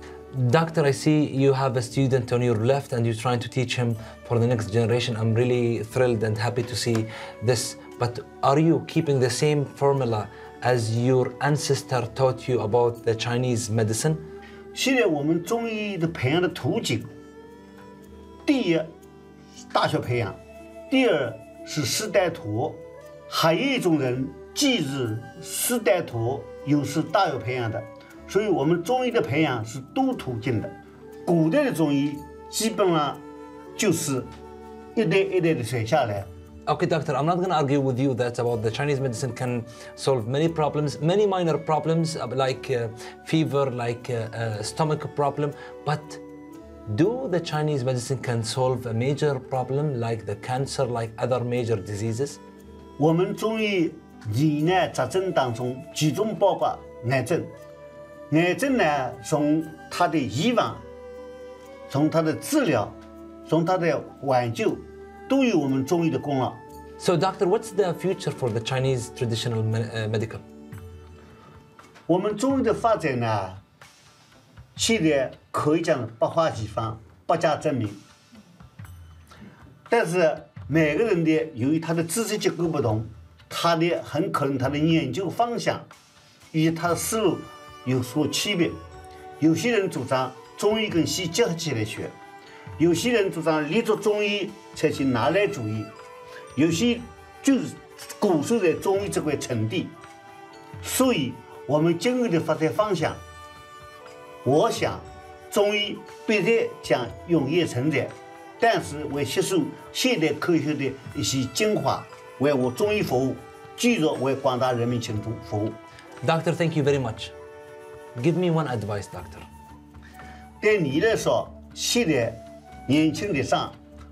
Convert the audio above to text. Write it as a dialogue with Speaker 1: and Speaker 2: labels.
Speaker 1: Doctor, I see you have a student on your left and you're trying to teach him for the next generation. I'm really thrilled and happy to see this. But are you keeping the same formula as your ancestor taught you about the Chinese medicine?
Speaker 2: 现在我们中医的培养的途径，第一，大学培养；第二是师带徒，还有一种人既是师带徒，又是大学培养的。所以，我们中医的培养是多途径的。古代的中医基本上就是一代一代的传下来。
Speaker 1: okay, doctor, I'm not going to argue with you that about the Chinese medicine can solve many problems, many minor problems uh, like uh, fever, like uh, uh, stomach problem, but do the Chinese medicine can solve a major problem like the cancer, like other major diseases?
Speaker 2: 我们中医疑难杂症当中，其中包括癌症。癌症呢，从它的预防，从它的治疗，从它的挽救，都有我们中医的功劳。
Speaker 1: So, doctor, what's the future for the Chinese traditional medical?
Speaker 2: 我们中医的发展呢，现在可以讲百花齐放，百家争鸣。但是每个人的由于他的知识结构不同，他的很可能他的研究方向以及他的思路有所区别。有些人主张中医跟西医结合起来学，有些人主张立足中医采取拿来主义，有些就是固守在中医这块沉地。所以，我们今后的发展方向，我想中医必然将永远存在，但是会吸收现代科学的一些精华，为我中医服务，继续为广大人民群众服务。
Speaker 1: Doctor, thank you very much. Give me one advice, doctor.
Speaker 2: 对你来说，现在年轻的上，